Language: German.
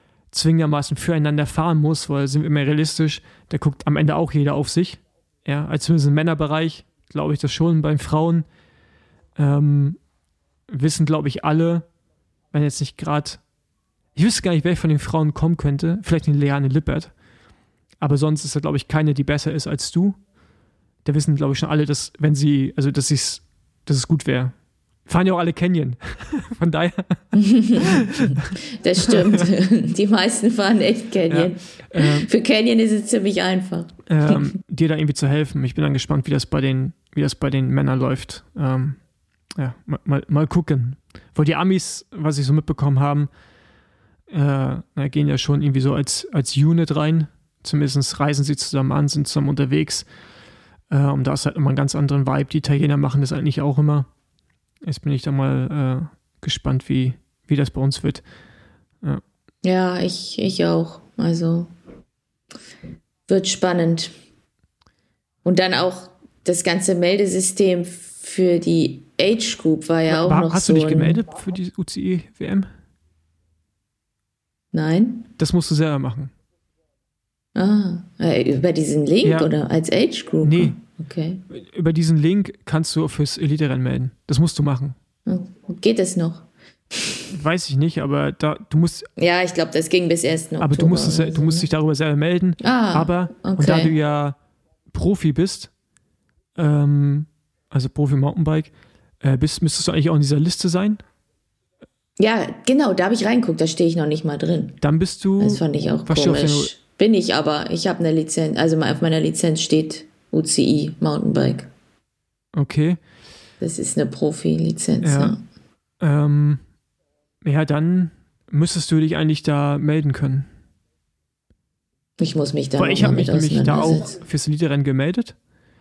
zwingendermaßen füreinander fahren muss, weil sind wir immer realistisch, da guckt am Ende auch jeder auf sich. Ja, als zumindest im Männerbereich glaube ich das schon. Beim Frauen ähm, wissen, glaube ich, alle, wenn jetzt nicht gerade, ich wüsste gar nicht, wer von den Frauen kommen könnte, vielleicht eine Leane Lippert, aber sonst ist da, glaube ich, keine, die besser ist als du. Da wissen, glaube ich, schon alle, dass, wenn sie, also, dass, dass es gut wäre. Fahren ja auch alle Canyon. Von daher. das stimmt. Die meisten fahren echt Canyon. Ja, ähm, Für Canyon ist es ziemlich einfach. Ähm, dir da irgendwie zu helfen. Ich bin dann gespannt, wie das bei den, wie das bei den Männern läuft. Ähm, ja, mal, mal gucken. Weil die Amis, was ich so mitbekommen haben, äh, na, gehen ja schon irgendwie so als, als Unit rein. Zumindest reisen sie zusammen an, sind zusammen unterwegs. Äh, und da ist halt immer einen ganz anderen Vibe. Die Italiener machen das eigentlich auch immer. Jetzt bin ich da mal äh, gespannt, wie, wie das bei uns wird. Ja, ja ich, ich auch. Also wird spannend. Und dann auch das ganze Meldesystem für die Age Group war ja auch war, noch hast so. Hast du dich gemeldet für die UCI-WM? Nein. Das musst du selber machen. Ah, äh, über diesen Link ja. oder als Age Group? Nee. Okay. Über diesen Link kannst du fürs Elite-Rennen melden. Das musst du machen. Oh, geht es noch? Weiß ich nicht, aber da du musst. Ja, ich glaube, das ging bis erst noch. Aber du musst, es, du musst dich darüber selber melden. Ah, aber okay. und da du ja Profi bist, ähm, also Profi Mountainbike, äh, bist, müsstest du eigentlich auch in dieser Liste sein. Ja, genau, da habe ich reinguckt, da stehe ich noch nicht mal drin. Dann bist du. Das fand ich auch komisch. Bin ich aber, ich habe eine Lizenz, also auf meiner Lizenz steht UCI Mountainbike. Okay. Das ist eine Profi-Lizenz. Ja. Ja. Ähm, ja, dann müsstest du dich eigentlich da melden können. Ich muss mich da Weil ich habe mich nämlich da auch fürs Liederrennen gemeldet.